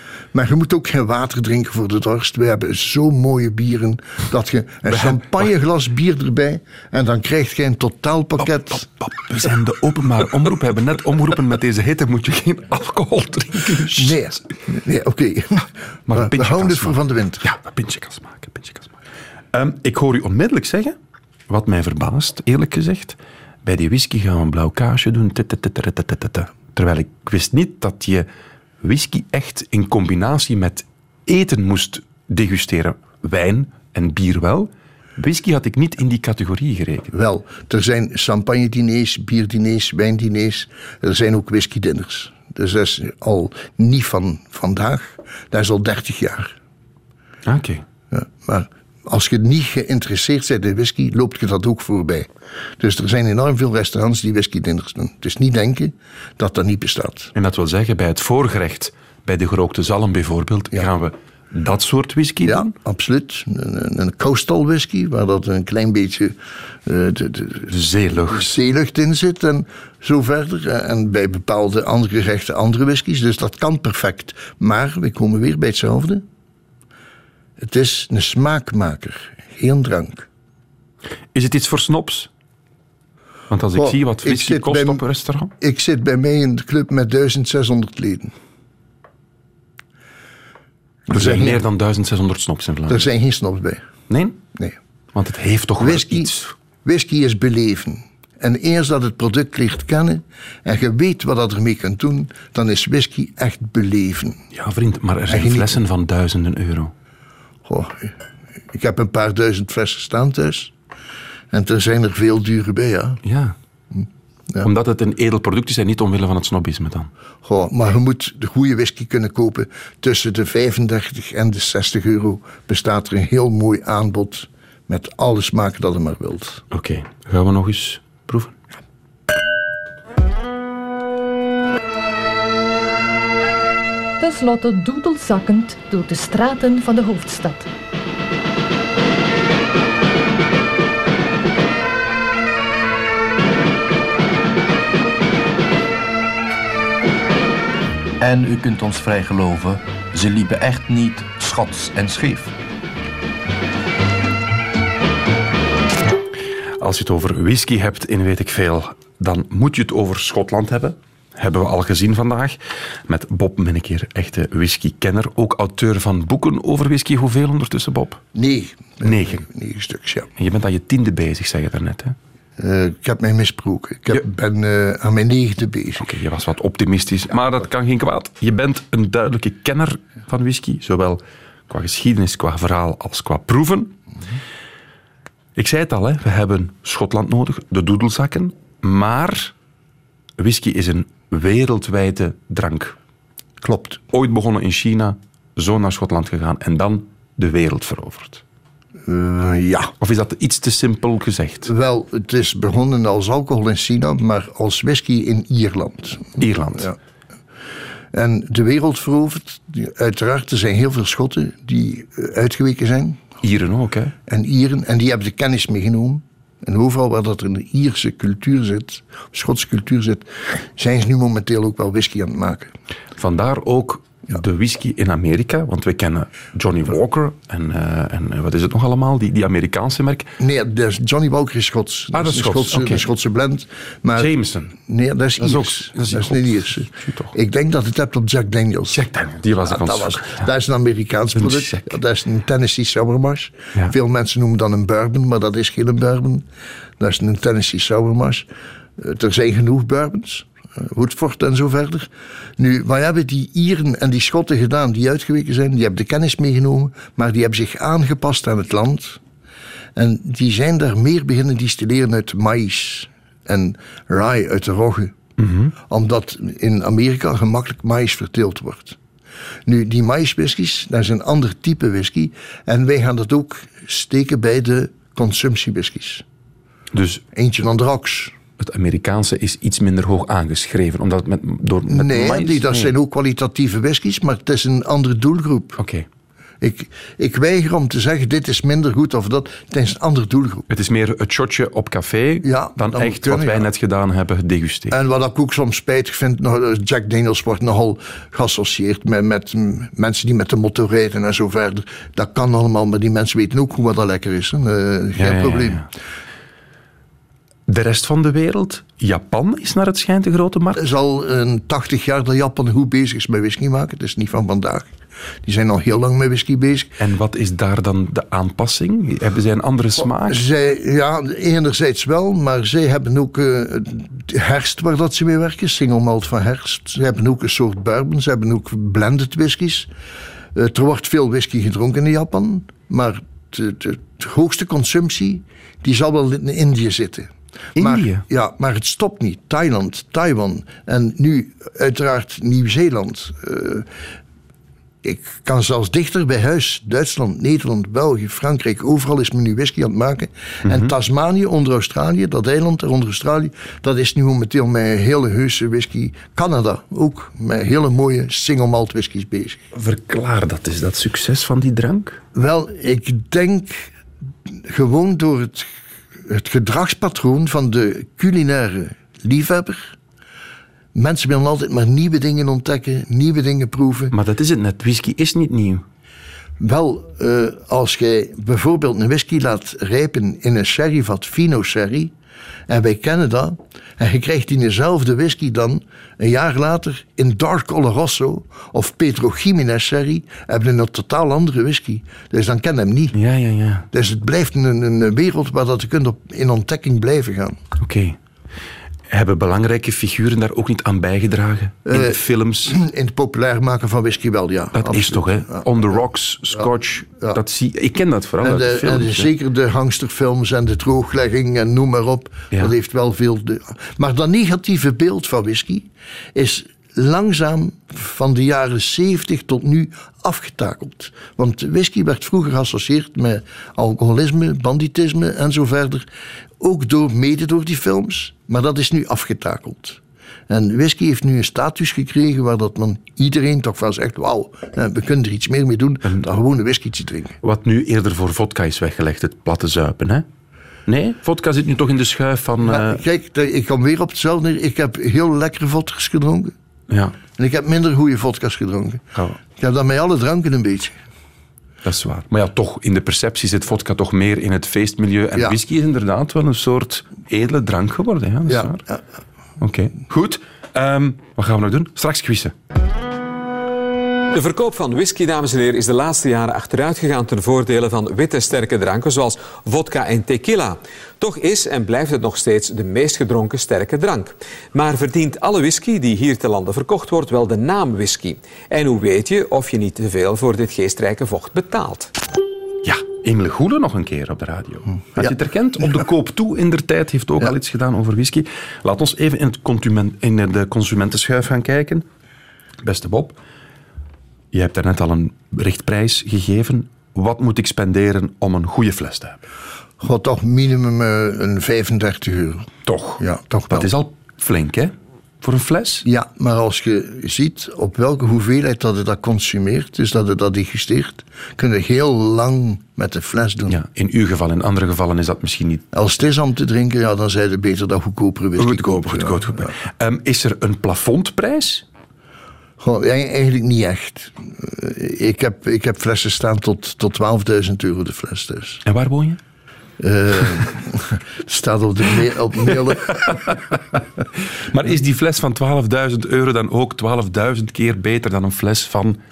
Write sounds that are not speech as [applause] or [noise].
Maar je moet ook geen water drinken voor de dorst. We hebben zo mooie bieren dat je een champagneglas bier erbij en dan krijg je een Pap, totaalpakket. pap, we zijn de openbare omroep. We hebben net omgeroepen met deze hitte moet je geen alcohol drinken. Nee, nee oké. Maar We- een we pintje houden kan het voor smaken. van de winter. Ja, een pintje kan smaken. een Pintje kan smaken. Ehm, ik hoor u onmiddellijk zeggen, wat mij verbaast, eerlijk gezegd. Bij die whisky gaan we een blauw kaasje doen. tit, tit, tit, tit, tit, tit, tit. Terwijl ik wist niet dat je whisky echt in combinatie met eten moest degusteren. Wijn en bier wel. Whisky had ik niet in die categorie gerekend. Wel, er zijn champagne-diners, bierdiners, wijndiners. Er zijn ook whisky-dinners. Dus dat is al niet van vandaag. Dat is al 30 jaar. Ah, Oké. Ja, maar als je niet geïnteresseerd bent in whisky, loopt je dat ook voorbij. Dus er zijn enorm veel restaurants die whisky-dinners doen. Dus niet denken dat dat niet bestaat. En dat wil zeggen, bij het voorgerecht, bij de gerookte zalm bijvoorbeeld, gaan we dat soort whisky Ja, doen. absoluut. Een, een- een coastal whisky, waar dat een klein beetje eh, de, de, De zeelucht. zeelucht in zit en zo verder. Eh, En bij bepaalde andere gerechten andere whiskies. Dus dat kan perfect. Maar we komen weer bij hetzelfde. Het is een smaakmaker, geen drank. Is het iets voor snobs? Want als ik Oh, zie wat ik whisky zit kost bij- op een restaurant... Ik zit bij mij in de club met 1600 leden. Er zijn geen- meer dan 1600 snobs in Daar Vlaanderen. zijn geen snobs bij. Nee? Nee. Want het heeft toch wel Whisky, iets. whisky is beleven. En eerst dat het product leert kennen en je weet wat dat ermee kunt doen, dan is whisky echt beleven. Ja, vriend, maar er zijn genieten. flessen van duizenden euro. Goh, ik heb een paar duizend flessen staan thuis. En er zijn er veel dure bij, ja. Ja. Omdat het een edel product is en niet omwille van het snobisme dan. Goh, maar je moet de goede whisky kunnen kopen. Tussen de 35 en de 60 euro bestaat er een heel mooi aanbod. Met alle smaken dat je maar wilt. Oké, gaan we nog eens proeven? tenslotte doedelzakkend door de straten van de hoofdstad. En u kunt ons vrij geloven, ze liepen echt niet schots en scheef. Als je het over whisky hebt in weet ik veel, dan moet je het over Schotland hebben. Hebben we al gezien vandaag. Met Bob Minnekeer, echte whiskykenner. Ook auteur van boeken over whisky. Hoeveel ondertussen, Bob? Nee, Negen. negen stuks, ja. En je bent aan je tiende bezig, zei je daarnet. Hè? Eh, ik heb mij misproken. Ik heb, Ja. ben eh, aan mijn negende bezig. Oké, je was wat optimistisch, maar dat kan geen kwaad. Je bent een duidelijke kenner van whisky, zowel qua geschiedenis, qua verhaal als qua proeven. Ik zei het al, hè, we hebben Schotland nodig, de doedelzakken, maar whisky is een wereldwijde drank. Klopt. Ooit begonnen in China, zo naar Schotland gegaan en dan de wereld veroverd. Eh, ja. Of is dat iets te simpel gezegd? Wel, het is begonnen als alcohol in China, maar als whisky in Ierland. Ierland. Ja. En de wereld veroverd. Die- Uiteraard, er zijn heel veel Schotten die eh, uitgeweken zijn. Ieren ook, hè? En Ieren. En die hebben de kennis meegenomen. En overal waar dat er een Ierse cultuur zit, Schotse cultuur zit, zijn ze nu momenteel ook wel whisky aan het maken. Vandaar ook de whisky in Amerika, want we kennen Johnny Walker en, eh, en eh, wat is het nog allemaal, die, die Amerikaanse merk. Nee, dus Johnny Walker is Schots. Ah, dat is een Schots, Schotse, oké. een Schotse blend. Maar Eh, Jameson. Nee, dat is Dat is Iers. ook- Dat dat is- is, niet Iers. Zie toch. Ik denk dat het hebt op Jack Daniels. Jack Daniels, die was ik Ah, aan het dat, was, zoeken, ja. dat is een Amerikaans Een product. Jack. Ja, Dat is een Tennessee Sourmash. Ja. Veel mensen noemen dat een bourbon, maar dat is geen bourbon. Dat is een Tennessee Sourmash. Eh, Er zijn genoeg bourbons. eh, Woodford en zo verder. Nu, wat hebben die Ieren en die Schotten gedaan die uitgeweken zijn? Die hebben de kennis meegenomen, maar die hebben zich aangepast aan het land. En die zijn daar meer beginnen distilleren uit maïs en rye uit de rogge. Mhm. Omdat in Amerika gemakkelijk maïs verteeld wordt. Nu, die maïswhiskies, dat is een ander type whisky. En wij gaan dat ook steken bij de consumptiewhiskies. Dus Eentje van Drax. het Amerikaanse is iets minder hoog aangeschreven, omdat het met, door, met Nee, maïs- die, dat nee. zijn ook kwalitatieve whiskies, maar het is een andere doelgroep. Oké, Ik, ik weiger om te zeggen, dit is minder goed of dat. Het is een andere doelgroep. het is meer het shotje op café Ja, dan dat echt moet kunnen, wat wij ja. net gedaan hebben, gedegusteren. En wat ik ook soms spijtig vind, nou, Jack Daniels wordt nogal geassocieerd met, met mm, mensen die met de motor rijden en zo verder. Dat kan allemaal, maar die mensen weten ook hoe wat dat lekker is. hè. Eh, geen ja, ja, probleem. ja. de rest van de wereld, Japan is naar het schijnt de grote markt. Het is al een 80 jaar dat Japan goed bezig is met whisky maken. Het is niet van vandaag. Die zijn al heel lang met whisky bezig. En wat is daar dan de aanpassing? Hebben zij een andere smaak? Zij, ja, enerzijds wel, maar zij hebben ook eh, de herfst waar dat ze mee werken, single malt van herfst. Ze hebben ook een soort bourbon, ze hebben ook blended whiskies. Eh, er wordt veel whisky gedronken in Japan, maar de, de, de hoogste consumptie, die zal wel in Indië zitten. Indië? Maar, ja, maar het stopt niet. Thailand, Taiwan en nu uiteraard Nieuw-Zeeland. Eh, ik kan zelfs dichter bij huis, Duitsland, Nederland, België, Frankrijk, overal is men nu whisky aan het maken. En Tasmanië onder Australië, dat eiland daar onder Australië, dat is nu momenteel met een hele heuse whisky. Canada ook met hele mooie single malt whiskies bezig. Verklaar dat is dat succes van die drank? Wel, ik denk gewoon door het, het gedragspatroon van de culinaire liefhebber. Mensen willen altijd maar nieuwe dingen ontdekken, nieuwe dingen proeven. Maar dat is het net. Whisky is niet nieuw. Wel, eh, als jij bijvoorbeeld een whisky laat rijpen in een sherryvat, fino sherry, en wij kennen dat, en je krijgt die dezelfde whisky dan een jaar later in Dark Oloroso of Pedro Jiménez sherry, hebben we een totaal andere whisky. Dus dan ken je hem niet. Ja, ja, ja. Dus het blijft een, een een wereld waar dat je kunt op, in ontdekking blijven gaan. [clears throat] Oké. Hebben belangrijke figuren daar ook niet aan bijgedragen? In Eh, films? In het populair maken van whisky wel, ja. Dat is absoluut. toch, hè? Ja. On the Rocks, Scotch. Ja. Dat zie, ik ken dat vooral En, uit de- de films. en de- hè. zeker de hangsterfilms en de drooglegging en noem maar op. Ja. Dat heeft wel veel. De, maar dat negatieve beeld van whisky is langzaam van de jaren 70 tot nu afgetakeld. Want whisky werd vroeger geassocieerd met alcoholisme, banditisme en zo verder. Ook door, mede door die films. Maar dat is nu afgetakeld. En whisky heeft nu een status gekregen waar dat man iedereen toch van zegt... wauw, eh, we kunnen er iets meer mee doen dan gewoon een whisky te drinken. Wat nu eerder voor vodka is weggelegd, het platte zuipen, hè? Nee, vodka zit nu toch in de schuif van... Maar eh, kijk, de- ik kom weer op hetzelfde neer. Ik heb heel lekkere vodka's gedronken. ja, En ik heb minder goede vodka's gedronken. Oh. Ik heb dat met alle dranken een beetje. dat is waar. Maar ja, toch, in de perceptie zit vodka toch meer in het feestmilieu. En Ja. whisky is inderdaad wel een soort edele drank geworden, ja, dat is Ja, waar. Oké, goed. Ehm, wat gaan we nog doen? Straks quizzen. De verkoop van whisky, dames en heren, is de laatste jaren achteruit gegaan ten voordele van witte sterke dranken zoals vodka en tequila. Toch is en blijft het nog steeds de meest gedronken sterke drank. Maar verdient alle whisky die hier te lande verkocht wordt wel de naam whisky? En hoe weet je of je niet te veel voor dit geestrijke vocht betaalt? Ja, Hm. Emile Goele nog een keer op de radio. Had je het herkend? Op de koop toe in der tijd heeft ook al iets gedaan over whisky. Laat ons even in, het consumen- in de consumentenschuif gaan kijken. Beste Bob, je hebt daarnet al een richtprijs gegeven. Wat moet ik spenderen om een goede fles te hebben? God, toch minimum eh, een 35 euro. Toch? Ja, toch wel. Dat is al flink, hè? Voor een fles? Ja, maar als je ziet op welke hoeveelheid dat het dat consumeert, dus dat het dat digesteert, kun je heel lang met de fles doen. Ja, in uw geval, in andere gevallen is dat misschien niet Als het is om te drinken, ja, dan zijn het beter dat goedkopere whisky. goedkoop. kopen, ja. goedkoop, goedkoop. Ehm, is er een plafondprijs? Goh, e- eigenlijk niet echt. Eh, Ik heb, ik heb flessen staan tot, tot 12.000 euro de fles dus. En waar woon je? Eh, [laughs] staat op de mail. Op mail Maar is die fles van 12.000 euro dan ook 12.000 keer beter dan een fles van